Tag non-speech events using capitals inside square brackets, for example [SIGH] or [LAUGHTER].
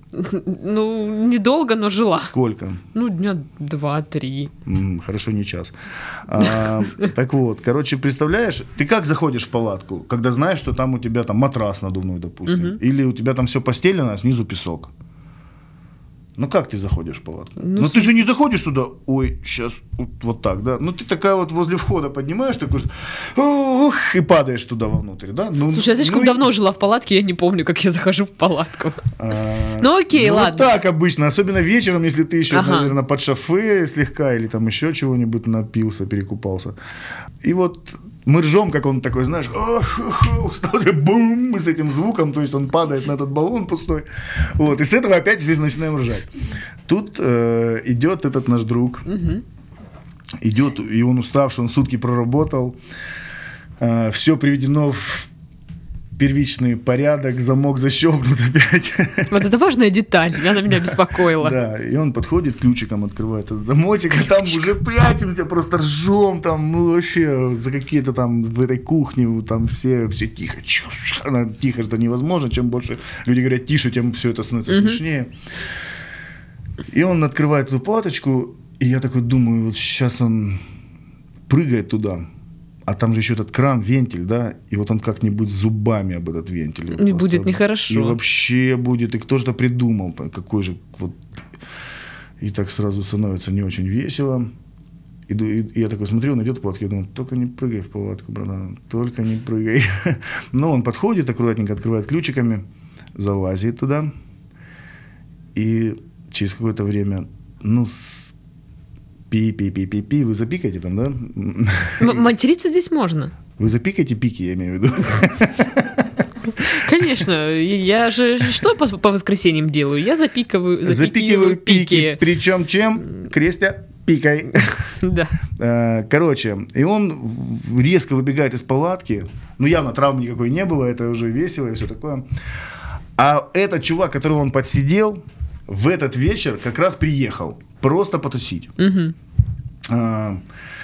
Ну, недолго, но жила. Сколько? Ну, дня два-три. М, Хорошо, не час. А, так вот, короче, представляешь, ты как заходишь в палатку, когда знаешь, что там у тебя там матрас надувной, допустим, или у тебя там все постелено, а снизу песок. Ну как ты заходишь в палатку? Ну, Ну, с- ты же не заходишь туда, ой, сейчас вот так, да? Ну ты такая вот возле входа поднимаешь, такой, ух, и падаешь туда вовнутрь, да? Ну, Слушай, я слишком ну и- давно жила в палатке, я не помню, как я захожу в палатку. А, Ну, окей, ну, ладно. так обычно, особенно вечером, если ты еще, Ага. наверное, под шофе слегка или там еще чего-нибудь напился, перекупался. И вот мы ржем, как он такой, знаешь, «Ох, ох, ох», стал такой бум, и с этим звуком, то есть он падает на этот баллон пустой. Вот, и с этого опять здесь начинаем ржать. Тут э, идет этот наш друг, идет, и он уставший, он сутки проработал. все приведено в первичный порядок, замок защелкнут [LAUGHS] опять. Вот это важная деталь, она меня беспокоила. Да, и он подходит, ключиком открывает этот замочек, а там уже прячемся, просто ржем там, ну вообще, за какие-то там в этой кухне, там все, все тихо, чш, чш, она- тихо это невозможно, чем больше люди говорят тише, тем все это становится смешнее. И он открывает эту платочку, и я такой думаю, вот сейчас он прыгает туда, а там же еще этот кран, вентиль, да, и вот он как-нибудь зубами об этот вентиль. вот И просто- будет нехорошо. И вообще будет, и кто же это придумал, по- какой же вот... И так сразу становится не очень весело. Иду, и, и я такой смотрю, он идет в палатке, я думаю, только не прыгай в палатку, братан, только не прыгай. [LAUGHS] Но он подходит, аккуратненько открывает ключиками, залазит туда, и через какое-то время, ну, с- пи-пи-пи-пи-пи, вы запикаете там, да? [LAUGHS] М- Материться здесь можно. Вы запикаете пики, я имею в виду. Конечно, я же что по, по воскресеньям делаю? Я запикиваю, Запикиваю запикиваю пики. пики. Причем чем? Крестя пикой. Да. Э, Короче, и он в- резко выбегает из палатки. Ну, явно травмы никакой не было, это уже весело и все такое. А этот чувак, которого он подсидел, в этот вечер как раз приехал. Просто потусить. Мгм. А,